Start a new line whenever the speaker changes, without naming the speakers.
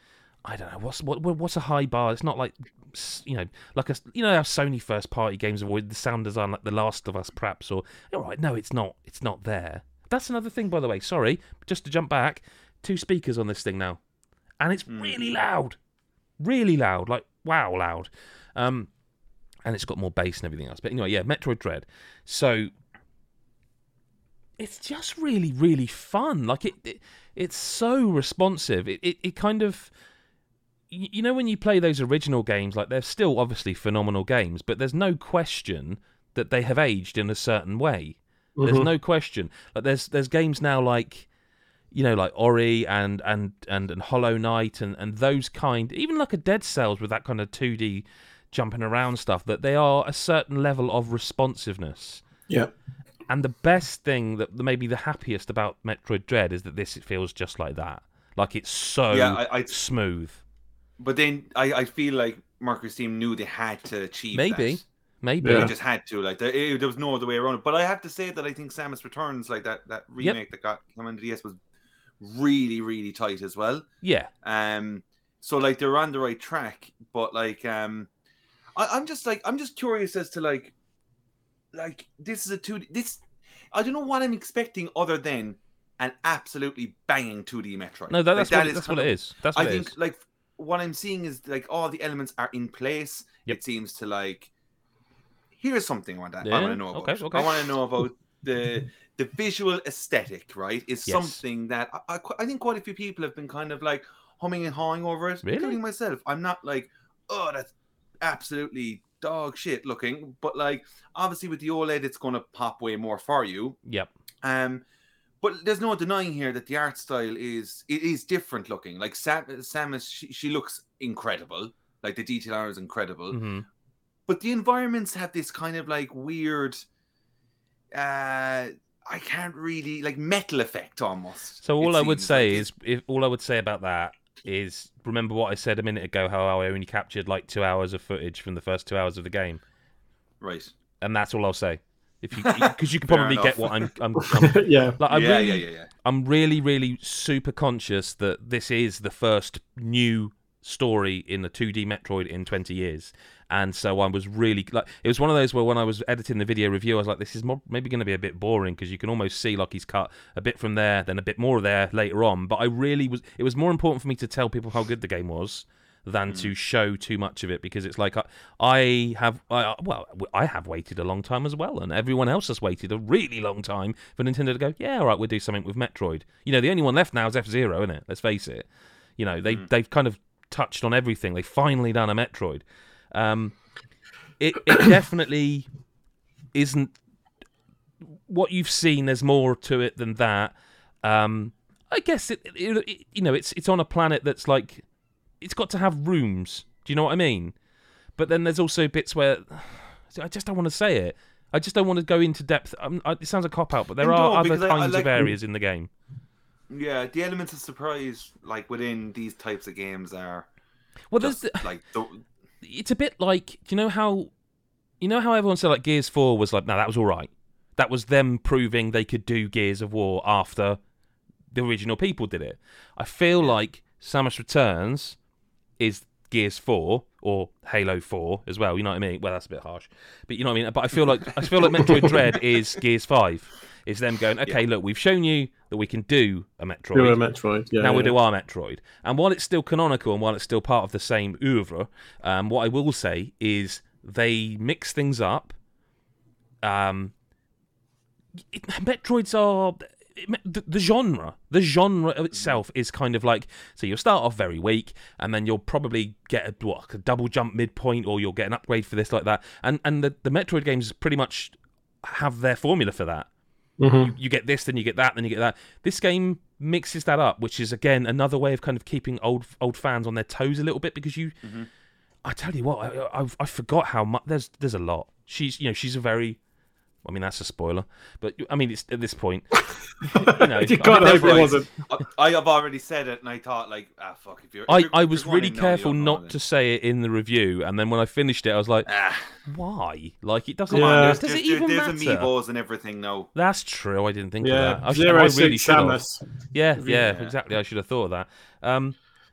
I don't know what's what what- what's a high bar. It's not like you know like a you know how Sony first party games avoid the sound design like The Last of Us perhaps or all right no it's not it's not there. That's another thing by the way. Sorry, just to jump back, two speakers on this thing now, and it's really loud, really loud, like wow loud. Um, and it's got more bass and everything else. But anyway, yeah, Metroid Dread. So it's just really, really fun. Like it, it it's so responsive. It, it, it kind of, you know, when you play those original games, like they're still obviously phenomenal games, but there's no question that they have aged in a certain way. There's
Mhm.
no question. Like there's there's games now like you know like Ori and and and, and Hollow Knight and and those kind even like a Dead Cells with that kind of 2D jumping around stuff that they are a certain level of responsiveness.
Yeah.
And the best thing that maybe the happiest about Metroid Dread is that this it feels just like that. Like it's so
Yeah, I, I
smooth.
but then I, I feel like Mercury Steam knew they had to achieve
Maybe.
that.
Maybe.
Yeah.
They just had to. Like there, there was no other way around it. But I have to say that I think Samus Returns, like that that remake that got came on DS, was really really tight as well.
Yeah.
Um, so like they're on the right track, but like um, I, I'm just like I'm just curious as to like, like this is a two this. I don't know what I'm expecting other than an absolutely banging 2D Metroid.
No, that, that's
that
what, it-
is
that's what
of-
it is. That's
I
what it
think
is.
like what I'm seeing is like all the elements are in place.
Yep.
It seems to like here's something I want to,
Yeah,
I want to know about.
okay, okay.
I want to know about the the visual aesthetic, right? Is
Yes.
something that I, I, I think quite a few people have been kind of like humming and hawing over it,
Really?
including myself. I'm not like, oh, that's absolutely dog shit looking, but like obviously with the OLED, it's going to pop way more for you.
Yep.
Um, but there's no denying here that the art style is it is different looking. Like Sam, Samus, she, she looks incredible. Like the detail art is incredible.
hmm
But the environments have this kind of like weird. Uh, I can't really like metal effect almost.
So all I would say
like.
is, if all I would say about that is, remember what I said a minute ago, how I only captured like two hours of footage from the first two hours of the game,
right.
and that's all I'll say. If you, because you can
Fair
probably get what I'm, I'm, I'm
yeah.
like, I
yeah,
really,
yeah, yeah, yeah.
I'm really, really super conscious that this is the first new story in the 2D Metroid in 20 years. And so I was really like, it was one of those where when I was editing the video review, I was like, this is more, maybe going to be a bit boring because you can almost see like he's cut a bit from there, then a bit more there later on. But I really was, it was more important for me to tell people how good the game was than to hmm. show too much of it because it's like I, I have I, uh, well I have waited a long time as well and everyone else has waited a really long time for Nintendo to go yeah all right we'll do something with Metroid you know the only one left now is F Zero isn't it let's face it you know they hmm. they've kind of touched on everything. they've finally done a Metroid. Um, it it definitely isn't what you've seen. There's more to it than that. Um, I guess it, it, it, you know, it's it's on a planet that's like, it's got to have rooms. Do you know what I mean? But then there's also bits where I just don't want to say it. I just don't want to go into depth. I, it sounds a cop out, but there
No,
are other
because I- I
kinds
like-
of areas in the game.
Yeah, the elements of surprise, like within these types of games, are
Well, there's the,
like the,
it's a bit like do you know how you know how everyone said like Gears Four was like no that was all right. That was them proving they could do Gears of War after the original people did it. I feel like Samus Returns is Gears Four or Halo Four as well. You know what I mean? Well, that's a bit harsh, but you know what I mean. But I feel like I feel like Metroid Dread is Gears Five. It's them going okay. Look, we've shown you that we can do a Metroid.
Do a Metroid. Yeah.
now
yeah.
we do our Metroid. And while it's still canonical and while it's still part of the same oeuvre, um, what I will say is they mix things up. Um, it, Metroids are the, the genre. The genre itself is kind of like so. You'll start off very weak, and then you'll probably get a, what, a double jump midpoint, or you'll get an upgrade for this like that. And and the, the Metroid games pretty much have their formula for that
Mhm.
you get this, then you get that, then you get that. This game mixes that up, which is again another way of kind of keeping old old fans on their toes a little bit because you. I tell you what, I, I I forgot how much there's there's a lot. She's you know she's a very. I mean that's a spoiler, but I mean it's at this point. you know,
you
I-
can't
that's
hope it
right.
wasn't.
I, I have already said it, and I thought like, ah, fuck. If you're, if
I,
you're-
I was really
going in now, you
careful
don't
not to say it in the review, and then when I finished it, I was like,
Ah,
"Why? Like it doesn't.
come on,
Yeah.
there's,
Does
there's,
it even
there's
matter?
amiibos and everything now.
That's true. I didn't think of
Yeah.
that. I, should,
Zero
I really should.
Samus.
Yeah, yeah,
Yeah.
exactly. I should have thought of that. Um,